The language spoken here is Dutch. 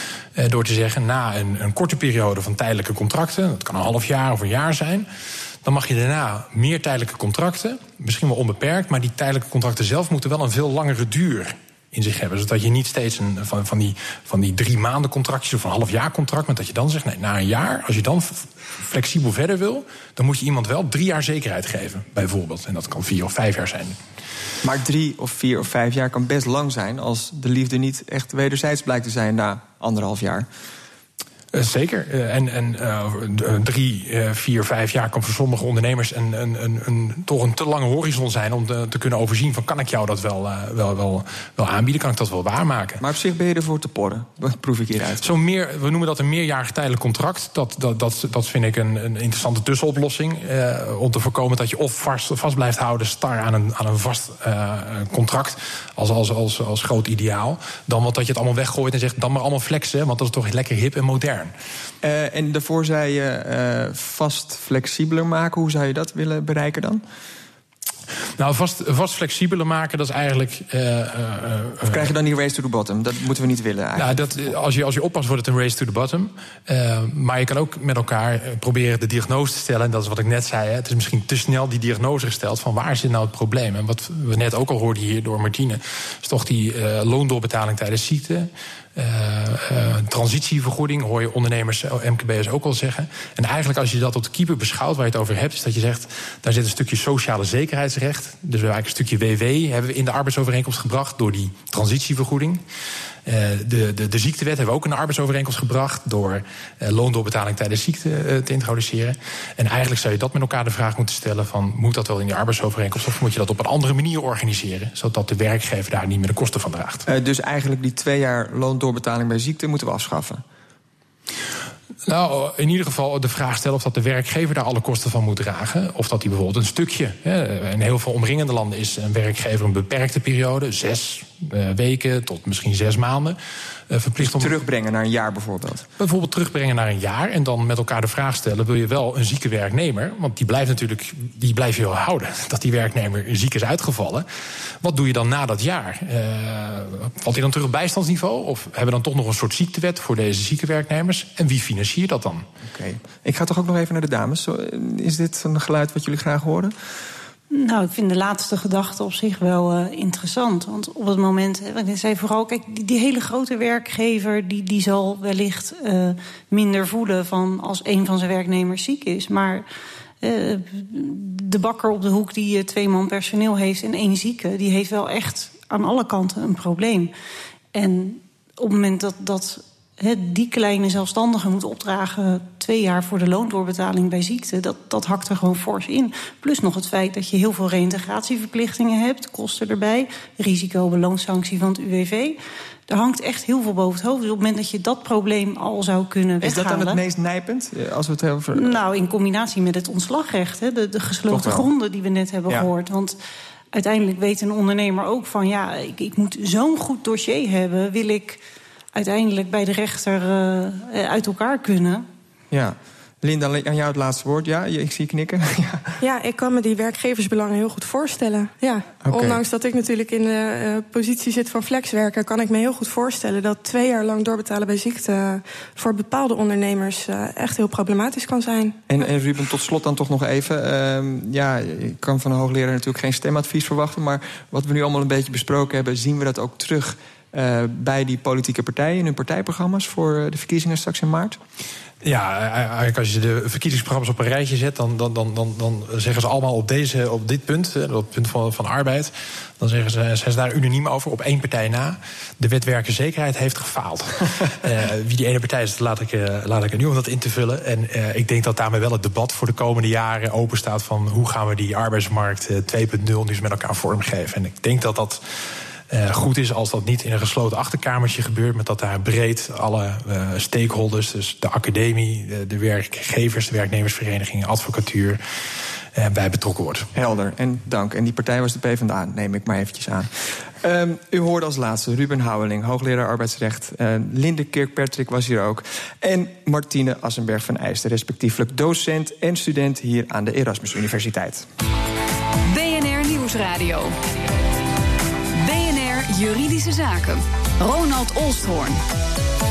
door te zeggen, na een, een, korte periode van tijdelijke contracten, dat kan een half jaar of een jaar zijn, dan mag je daarna meer tijdelijke contracten, misschien wel onbeperkt, maar die tijdelijke contracten zelf moeten wel een veel langere duur in zich hebben. Zodat je niet steeds een, van, van, die, van die drie maanden contractjes of een half jaar contract, maar dat je dan zegt, nee, na een jaar, als je dan flexibel verder wil, dan moet je iemand wel drie jaar zekerheid geven, bijvoorbeeld. En dat kan vier of vijf jaar zijn. Maar drie of vier of vijf jaar kan best lang zijn als de liefde niet echt wederzijds blijkt te zijn na anderhalf jaar. Uh, zeker. Uh, en en uh, drie, vier, vijf jaar kan voor sommige ondernemers een, een, een, een, toch een te lange horizon zijn om te, te kunnen overzien van kan ik jou dat wel, wel, wel, wel aanbieden, kan ik dat wel waarmaken. Maar op zich ben je ervoor te porren, wat proef ik hieruit. Zo meer, we noemen dat een meerjarig tijdelijk contract. Dat, dat, dat, dat vind ik een, een interessante tussenoplossing. om te voorkomen dat je of vast, vast blijft houden, star aan een, aan een vast contract als, als, als, als groot ideaal. Dan wat dat je het allemaal weggooit en zegt dan maar allemaal flexen, want dat is toch lekker hip en modern. Uh, en daarvoor zei je uh, vast flexibeler maken. Hoe zou je dat willen bereiken dan? Nou, vast, vast flexibeler maken, dat is eigenlijk. Uh, uh, of krijg je dan die race to the bottom? Dat moeten we niet willen. Eigenlijk. Nou, dat, als, je, als je oppast, wordt het een race to the bottom. Maar je kan ook met elkaar proberen de diagnose te stellen. En dat is wat ik net zei. Hè. Het is misschien te snel die diagnose gesteld van waar zit nou het probleem. En wat we net ook al hoorden hier door Martine, is toch die loondoorbetaling tijdens ziekte. Uh, uh, transitievergoeding hoor je ondernemers, MKB'ers ook al zeggen. En eigenlijk als je dat de keeper beschouwt, waar je het over hebt, is dat je zegt, daar zit een stukje sociale zekerheidsrecht. Dus we eigenlijk een stukje WW hebben we in de arbeidsovereenkomst gebracht door die transitievergoeding. Uh, de, de, de ziektewet hebben we ook in de arbeidsovereenkomst gebracht door uh, loondoorbetaling tijdens ziekte uh, te introduceren. En eigenlijk zou je dat met elkaar de vraag moeten stellen van moet dat wel in die arbeidsovereenkomst of moet je dat op een andere manier organiseren, zodat de werkgever daar niet meer de kosten van draagt. dus eigenlijk die twee jaar loondoorbetaling bij ziekte moeten we afschaffen. Nou, in ieder geval de vraag stellen of dat de werkgever daar alle kosten van moet dragen. Of dat hij bijvoorbeeld een stukje. Hè, in heel veel omringende landen is een werkgever een beperkte periode, zes uh, weken tot misschien zes maanden. Uh, verplicht om... Terugbrengen naar een jaar bijvoorbeeld? Bijvoorbeeld terugbrengen naar een jaar en dan met elkaar de vraag stellen: wil je wel een zieke werknemer? Want die blijft natuurlijk, die blijf je wel houden. Dat die werknemer ziek is uitgevallen. Wat doe je dan na dat jaar? Uh, valt hij dan terug op bijstandsniveau? Of hebben we dan toch nog een soort ziektewet voor deze zieke werknemers? En wie financiert dat dan? Oké. Okay. Ik ga toch ook nog even naar de dames. Is dit een geluid wat jullie graag horen? Nou, ik vind de laatste gedachte op zich wel uh, interessant. Want op het moment, want ik zei vooral, kijk, die, hele grote werkgever, die, die zal wellicht uh, minder voelen van als een van zijn werknemers ziek is. Maar uh, de bakker op de hoek die twee man personeel heeft en één zieke, die heeft wel echt aan alle kanten een probleem. En op het moment dat, dat die kleine zelfstandige moet opdragen twee jaar voor de loondoorbetaling bij ziekte, dat, dat hakt er gewoon fors in. Plus nog het feit dat je heel veel reïntegratieverplichtingen hebt, kosten erbij, risico, beloonsanctie van het UWV. Er hangt echt heel veel boven het hoofd. Dus op het moment dat je dat probleem al zou kunnen weghalen... Is dat dan het meest nijpend? Als we het over... Nou, in combinatie met het ontslagrecht. Hè, de, de gesloten gronden die we net hebben gehoord. Want uiteindelijk weet een ondernemer ook van... ja, ik, ik moet zo'n goed dossier hebben, wil ik uiteindelijk bij de rechter uh, uit elkaar kunnen. Ja. Linda, aan jou het laatste woord. Ja, ik zie knikken. ja. ja, ik kan me die werkgeversbelangen heel goed voorstellen. Ja. Ondanks dat ik natuurlijk in de uh, positie zit van flexwerker... kan ik me heel goed voorstellen dat twee jaar lang doorbetalen bij ziekte... voor bepaalde ondernemers uh, echt heel problematisch kan zijn. En, en, Ruben, tot slot dan toch nog even. Uh, ja, ik kan van een hoogleraar natuurlijk geen stemadvies verwachten... maar wat we nu allemaal een beetje besproken hebben... zien we dat ook terug uh, bij die politieke partijen in hun partijprogramma's voor eh, de verkiezingen straks in maart? Ja, eigenlijk als je de verkiezingsprogramma's op een rijtje zet, dan, dan, dan, dan, dan zeggen ze allemaal op, deze, op dit punt, op het punt van, van arbeid, dan zeggen ze, zijn ze daar unaniem over, op één partij na. De wet werkenzekerheid heeft gefaald. uh, wie die ene partij is, laat ik, laat ik er nu om dat in te vullen. En uh, ik denk dat daarmee wel het debat voor de komende jaren open staat van hoe gaan we die arbeidsmarkt 2.0 nu eens met elkaar vormgeven. En ik denk dat dat uh, goed is als dat niet in een gesloten achterkamertje gebeurt, maar dat daar breed alle uh, stakeholders, dus de academie, de, de, werkgevers, de werknemersverenigingen, advocatuur, uh, bij betrokken wordt. Helder en dank. En die partij was de PvdA, neem ik maar eventjes aan. Um, u hoorde als laatste Ruben Houweling, hoogleraar arbeidsrecht. Uh, Linde Kirkpatrick was hier ook. En Martine Assenberg van Eijsten, respectievelijk docent en student hier aan de Erasmus Universiteit. BNR Nieuwsradio. Juridische Zaken. Ronald Olsthoorn.